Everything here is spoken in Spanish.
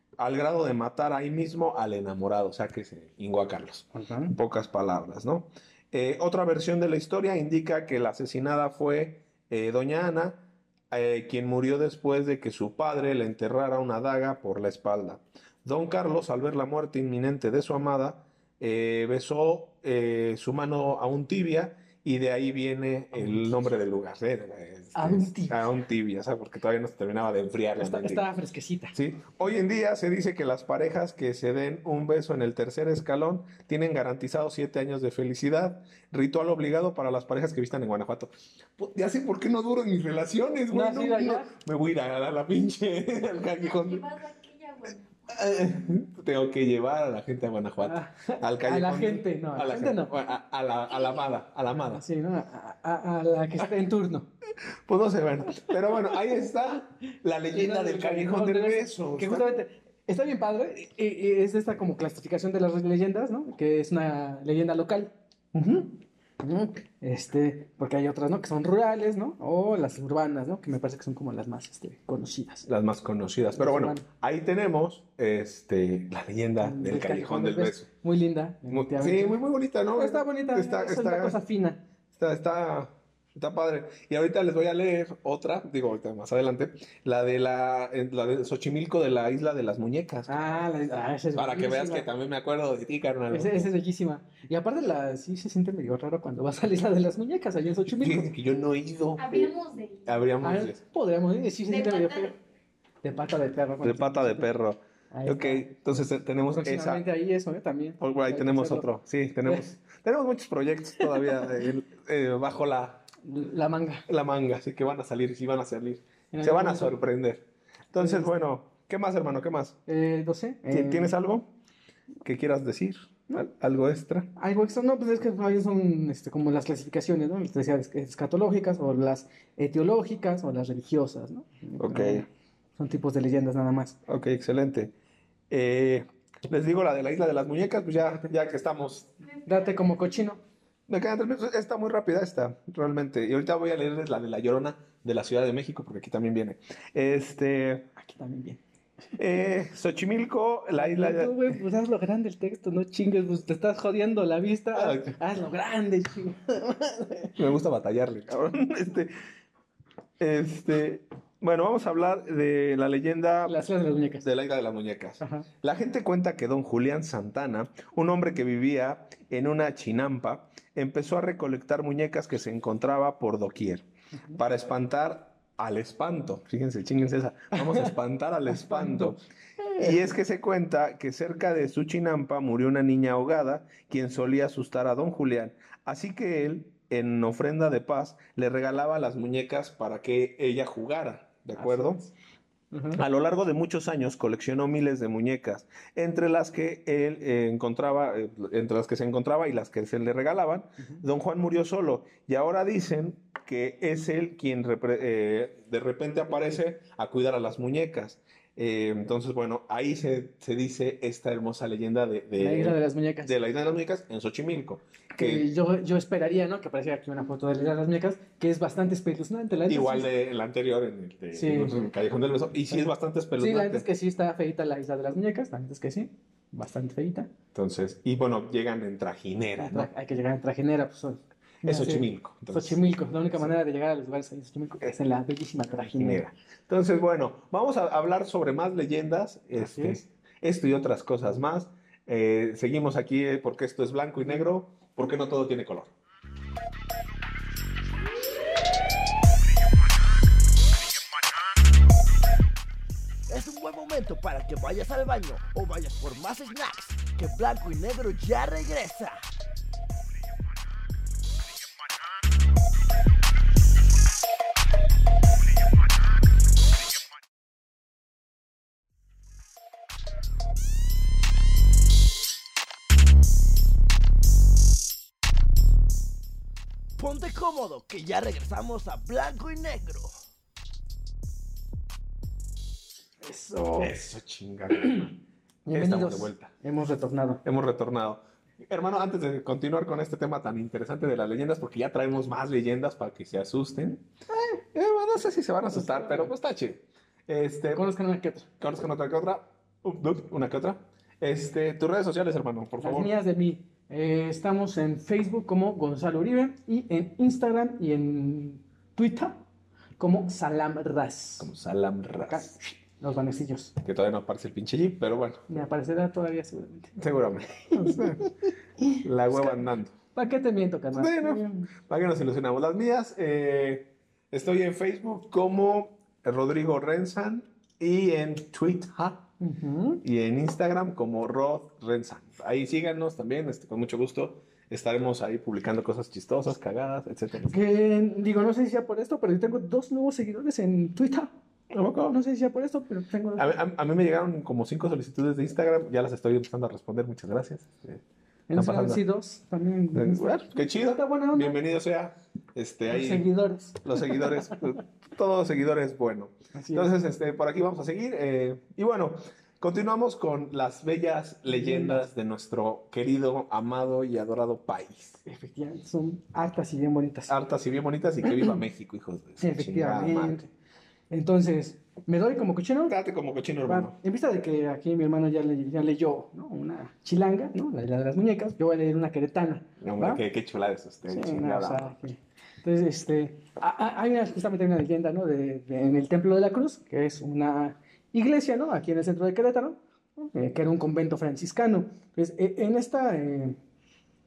al grado de matar ahí mismo al enamorado, o sea que se ingó a Carlos Ujú. en pocas palabras, ¿no? Eh, otra versión de la historia indica que la asesinada fue eh, Doña Ana, eh, quien murió después de que su padre le enterrara una daga por la espalda. Don Carlos, al ver la muerte inminente de su amada, eh, besó eh, su mano aún tibia y de ahí viene el nombre del lugar. ¿eh? Este, Aún tibia. aún tibia, o sea, porque todavía no se terminaba de enfriar la Está- mente. estaba fresquecita. Sí. Hoy en día se dice que las parejas que se den un beso en el tercer escalón tienen garantizados siete años de felicidad. Ritual obligado para las parejas que vistan en Guanajuato. Po- Ya sé por qué no duro en mis relaciones, güey. No, no, sí, la- no. Me voy a ir a la, a la pinche al ¿Qué callejón. pasa aquí ya, bueno? Eh, Tengo que llevar a la gente a Guanajuato. Ah, al a callejón. la gente, no, a la, gente, no. A, a la, a la amada, a la amada. Sí, no, a, a- a la que está en turno. Pues no sé, bueno. Pero bueno, ahí está la leyenda del callejón del beso. Que Está- justamente está bien padre. y- y es esta como clasificación de las leyendas, ¿no? Que es una leyenda local. Ujú. Este, porque hay otras, ¿no? Que son rurales, ¿no? O las urbanas, ¿no? Que me parece que son como las más este, conocidas. las más conocidas. Pero bueno, Bueno. ahí tenemos este, la leyenda del, Del callejón del beso. Muy linda. Muy- efectivamente. sí, muy, muy bonita, ¿no? Está bonita, Está, es está, una cosa fina. está, está, está padre. Y ahorita les voy a leer otra, digo ahorita más adelante, la de la, eh, la de Xochimilco de la isla de las muñecas. Ah, la- ah, esa es para que veas que buenísima. también me acuerdo de ti, carnal. Esa esa es bellísima. Y aparte, la, sí se siente medio raro cuando vas a la isla de las muñecas allá en Fíjense Xochimilco. que yo no he ido. Habíamos de ir. Habríamos Ah, de- podríamos, eh, sí se De siente medio pata de- feo. De pata de perro. de pata de perro. Ahí Ok, está. entonces eh, tenemos esa. Próximamente ahí eso, ¿eh? También. Por ahí Hay que tenemos hacerlo. otro. Sí, tenemos, tenemos muchos proyectos todavía eh, eh, bajo la, La manga. la manga, así que van a salir, sí van a salir. En Se algún van a momento. sorprender. Entonces, Sí. bueno, ¿qué más, hermano? ¿Qué más? Eh, no sé. ¿Ti- eh, ¿Tienes algo que quieras decir? ¿Al- ¿Algo extra? Algo extra, no, pues es que todavía son este, como las clasificaciones, ¿no? Te decía, es- escatológicas o las etiológicas o las religiosas, ¿no? Ok. Pero Son tipos de leyendas nada más. Ok, excelente. Eh, les digo la de la isla de las muñecas, pues ya, ya que estamos. Date como cochino. Me quedan tres minutos. Está muy rápida esta, realmente. Y ahorita voy a leerles la de la Llorona de la Ciudad de México, porque aquí también viene. Este, Aquí también bien. eh, Xochimilco, la isla Pero tú, de... güey, pues hazlo grande el texto, no chingues, pues te estás jodiendo la vista. Ah, haz- ok. Hazlo grande, chingo. Me gusta batallarle, cabrón. Este, este, bueno, vamos a hablar de la leyenda Las las de las muñecas. de la isla de las muñecas. Ajá. La gente cuenta que don Julián Santana, un hombre que vivía en una chinampa, empezó a recolectar muñecas que se encontraba por doquier para espantar al espanto. Fíjense, chinguense esa. Vamos a espantar al espanto. Y es que se cuenta que cerca de su chinampa murió una niña ahogada, quien solía asustar a don Julián. Así que él, en ofrenda de paz, le regalaba las muñecas para que ella jugara. ¿De acuerdo? Ah, Ajá. A lo largo de muchos años coleccionó miles de muñecas, entre las que él eh, encontraba, eh, entre las que se encontraba y las que se le regalaban. Don Juan murió solo y ahora dicen que es él quien repre- eh, de repente aparece a cuidar a las muñecas. Eh, entonces, bueno, ahí se, se dice esta hermosa leyenda de, de- La isla de las muñecas. de la isla de las muñecas en Xochimilco, que Que yo, yo esperaría, ¿no? Que apareciera aquí una foto de la isla de las muñecas, que es bastante espeluznante. La neta, igual sí, de la anterior en el, de- Sí. en el Callejón del Beso, y sí es bastante Sí, la neta espeluznante. es que sí está feita la isla de las muñecas, la neta es que sí, bastante feita. Entonces, y bueno, llegan en trajinera, ¿no? Hay que llegar en trajinera, pues. son- Es Sí. Xochimilco. entonces, Xochimilco, la única manera de llegar a los lugares ahí en Xochimilco es en la bellísima trajinera. Negra. Entonces, bueno, vamos a hablar sobre más leyendas, Así este, es. esto y otras cosas más. Eh, seguimos aquí eh, porque esto es blanco y negro, porque no todo tiene color. Es un buen momento para que vayas al baño o vayas por más snacks, que Blanco y Negro ya regresa. Ponte cómodo, que ya regresamos a Blanco y Negro. Eso. Eso, chingada. Estamos de Bienvenidos. vuelta. Hemos retornado. Hemos retornado. Hermano, antes de continuar con este tema tan interesante de las leyendas, porque ya traemos más leyendas para que se asusten. Eh, eh, no sé si se van a asustar, pero pues está chido. Este, Conozcan una que otra. conozcan otra que otra. Up, up, Una que otra. Este, tus redes sociales, hermano, por Las favor. mías de mí. Eh, estamos en Facebook como Gonzalo Uribe y en Instagram y en Twitter como Salam Ras. Como Salam Acá, Ras. los banecillos. Que todavía no aparece el pinche Jeep, pero bueno, Me aparecerá todavía seguramente. seguramente. O sea, la hueva andando. ¿Para qué te miento, carnal? Bueno. Para que nos ilusionamos. Las mías, eh, estoy en Facebook como Rodrigo Renzan y en Twitter Ujú. y en Instagram como Rod Renzan. Ahí síganos también, este, con mucho gusto. Estaremos ahí publicando cosas chistosas, cagadas, etcétera. Que digo, no sé si sea por esto, pero yo tengo dos nuevos seguidores en Twitter. No sé si sea por esto, pero tengo. A, mí- a- a mí me llegaron como cinco solicitudes de Instagram, ya las estoy empezando a responder, muchas gracias. Eh, en no Instagram pasa nada. sí, dos. También. bueno, qué chido. Está Pues buena onda. Bienvenido sea. Este, Los ahí, Seguidores. los seguidores, todo seguidor es bueno. Así es. Entonces, este, por aquí vamos a seguir. eh, y bueno, continuamos con las bellas leyendas de nuestro querido, amado y adorado país. Efectivamente, son hartas y bien bonitas. Hartas y bien bonitas y que viva México, hijos Sí, de su chingada efectivamente. madre. Entonces, me doy como cochino. Date como cochino Va, hermano. En vista de que aquí mi hermano ya, le- ya leyó ¿no? una chilanga, ¿no? la, la de las muñecas, yo voy a leer una queretana. No, hombre, ¿va? qué, qué chulada es usted, Sí, no, chingada o sea, madre. que- Entonces, este, a- a- hay una- justamente una leyenda, ¿no? De, de- en el Templo de la Cruz, que es una iglesia, ¿no? Aquí en el centro de Querétaro, ¿no? Eh, que era un convento franciscano. Entonces, e- en esta eh,